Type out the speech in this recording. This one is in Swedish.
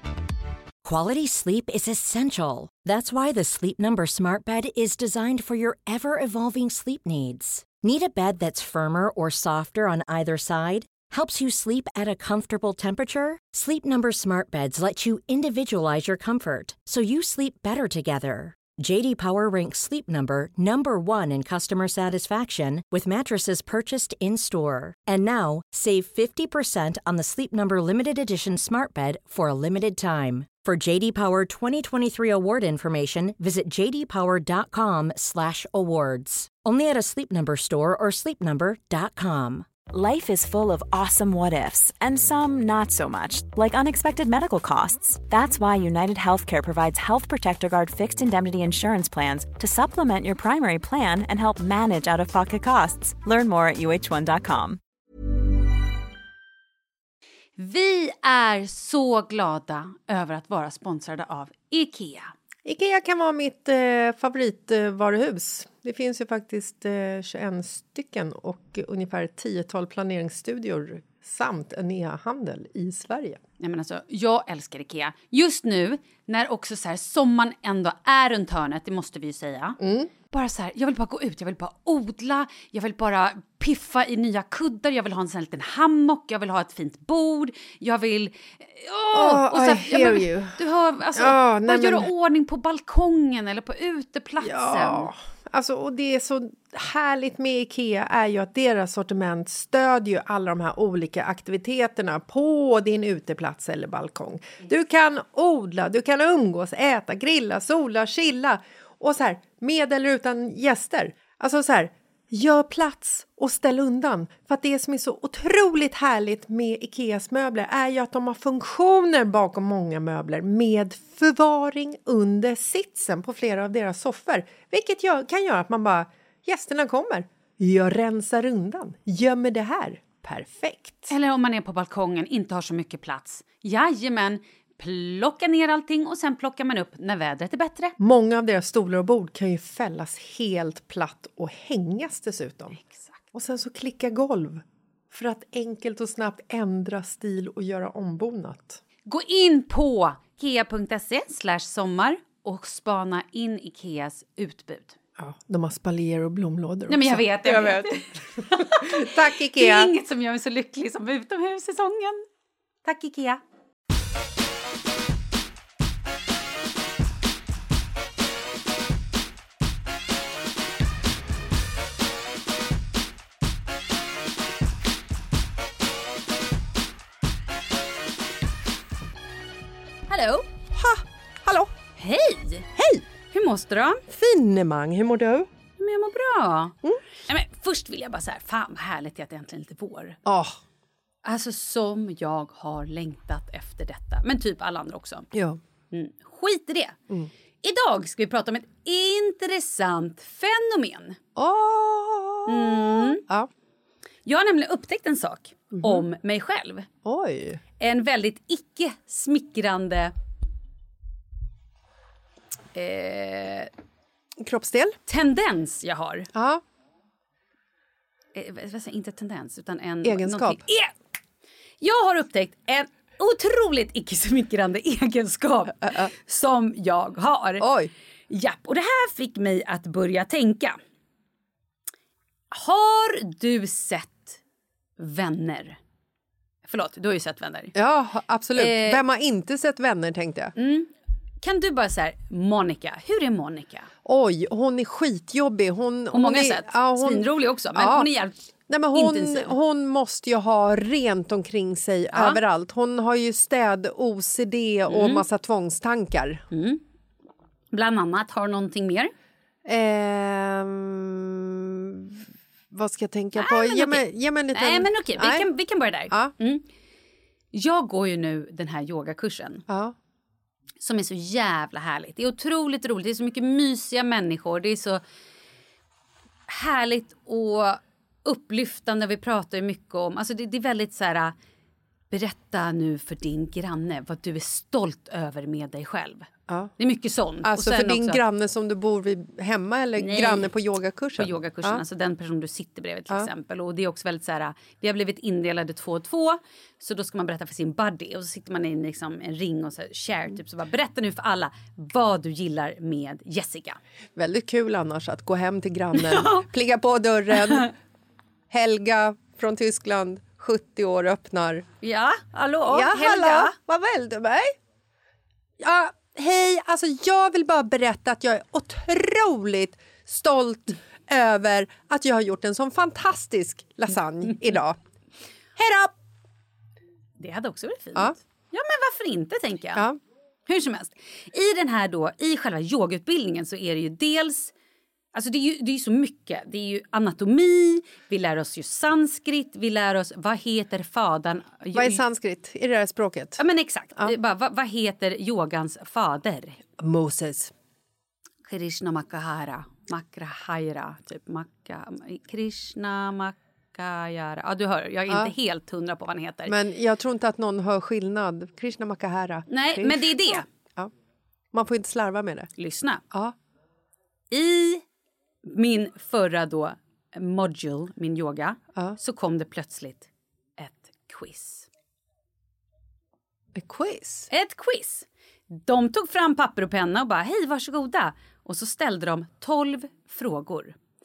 Quality sleep is essential. That's why the Sleep Number Smart Bed is designed for your ever evolving sleep needs. Need a bed that's firmer or softer on either side? Helps you sleep at a comfortable temperature? Sleep Number Smart Beds let you individualize your comfort so you sleep better together. JD Power ranks Sleep Number number 1 in customer satisfaction with mattresses purchased in-store. And now, save 50% on the Sleep Number limited edition Smart Bed for a limited time. For JD Power 2023 award information, visit jdpower.com/awards. Only at a Sleep Number store or sleepnumber.com. Life is full of awesome what ifs and some not so much, like unexpected medical costs. That's why United Healthcare provides Health Protector Guard fixed indemnity insurance plans to supplement your primary plan and help manage out of pocket costs. Learn more at uh1.com. Vi är så glada över att vara sponsrade av Ikea. Ikea kan vara mitt eh, favoritvaruhus. det finns ju faktiskt eh, 21 stycken och ungefär ett tiotal planeringsstudior samt en e-handel i Sverige. Nej, men alltså, jag älskar Ikea. Just nu, när också så här, sommaren ändå är runt hörnet, det måste vi ju säga. Mm. Bara så här, jag vill bara gå ut, jag vill bara odla, jag vill bara piffa i nya kuddar, jag vill ha en sån här liten hammock, jag vill ha ett fint bord, jag vill... Åh! Oh, så här, I jag hear bara- you. Du hör, alltså, Ja, bara nej, göra men- ordning på balkongen eller på uteplatsen. Ja, alltså, och det är så härligt med Ikea är ju att deras sortiment stödjer ju alla de här olika aktiviteterna på din uteplats eller balkong. Du kan odla, du kan umgås, äta, grilla, sola, chilla och så här med eller utan gäster. Alltså så här, gör plats och ställ undan. För att det som är så otroligt härligt med Ikeas möbler är ju att de har funktioner bakom många möbler med förvaring under sitsen på flera av deras soffor. Vilket gör, kan göra att man bara, gästerna kommer, jag rensar undan, gömmer det här. Perfekt! Eller om man är på balkongen, inte har så mycket plats. Jajamän, plocka ner allting och sen plockar man upp när vädret är bättre. Många av deras stolar och bord kan ju fällas helt platt och hängas dessutom. Exakt. Och sen så klicka golv för att enkelt och snabbt ändra stil och göra ombonat. Gå in på ikea.se slash sommar och spana in Ikeas utbud. Ja, de har spaljer och blomlådor Nej men jag också. vet, jag, vet. Tack Det Ikea! är inget som gör mig så lycklig som utomhussäsongen. Tack Ikea. Hallå! Ha, hallå! Hej! Hej! Hur mår du då? Finemang, hur mår du? Men jag mår bra. Nej, men först vill jag bara så här, fan vad härligt det är att det äntligen är lite vår. Ja, Alltså som jag har längtat efter detta. Men typ alla andra också. ja. Mm. Skit i det. Mm. Idag ska vi prata om ett intressant fenomen. Åh! Ah. Mm. Ja. Jag har nämligen upptäckt en sak Mhm. om mig själv. Oj! En väldigt icke smickrande eh, Kroppsdel? tendens jag har. Ja. eh, vad säger jag, inte tendens, utan en... Egenskap. någonting- E- Jag har upptäckt en otroligt icke-smickrande egenskap som jag har. Oj! Japp, och det här fick mig att börja tänka. Har du sett Vänner? Förlåt, du har ju sett Vänner. Ja, absolut. Eh. Vem har inte sett Vänner, tänkte jag. Kan du bara så här, Monica, hur är Monica? Oj, hon är skitjobbig. Hon, På många är, sätt. ja, hon- Svinrolig också, men Ja. hon är jävligt Nej, men hon, intensiv. hon måste ju ha rent omkring sig överallt. Hon har ju städ-OCD och Mm. massa tvångstankar. Bland annat, har någonting mer? Ehm, vad ska jag tänka på? Nej, men ge, okej. mig, ge mig en liten... Nej, men okej, Nej. vi kan, vi kan börja där. Ja. Mm. Jag går ju nu den här yogakursen Ja. som är så jävla härligt. Det är otroligt roligt, det är så mycket mysiga människor. Det är så härligt och upplyftande. Vi pratar ju mycket om... Alltså det, det är väldigt så här... Berätta nu för din granne vad du är stolt över med dig själv. Ja. Det är mycket sånt. Alltså Och för sen din också- granne som du bor vid hemma eller Nej. granne på yogakursen? på yogakursen, Ja. alltså den person du sitter bredvid till exempel. Och det är också väldigt så här, vi har blivit indelade två och två, så då ska man berätta för sin buddy och så sitter man i en, liksom, en ring och så här, Mm. share typ så bara berätta nu för alla vad du gillar med Jessica. Väldigt kul annars att gå hem till grannen, plinga på dörren. Helga från Tyskland, 70 år, öppnar. Ja, hallå, ja, Helga. hallå, vad väl du mig? Ja, hej, alltså jag vill bara berätta att jag är otroligt stolt över att jag har gjort en sån fantastisk lasagne idag. Hej då! Det hade också varit fint. Ja. ja men varför inte tänker jag. Ja. Hur som helst, i den här då, i själva yogautbildningen så är det ju dels Alltså det är ju det är ju så mycket. Det är ju anatomi, vi lär oss ju sanskrit, vi lär oss vad heter fadan... Vad är sanskrit i det här språket? Ja, men exakt. Det är Bara, vad, vad heter yogans fader? Moses. Krishna Makahara. Makrahaira, typ. Makka, Krishna Makahara. Ja, du hör, jag är inte helt hundra på vad han heter. Men jag tror inte att någon hör skillnad. Krishna Makahara. Nej, Krish- men det är det. Ja. Man får inte slarva med det. Lyssna. Ja. I min förra då module, min yoga, så kom det plötsligt ett quiz. A quiz. Ett quiz! De tog fram papper och penna och bara hej varsågoda. Och så ställde de 12 frågor.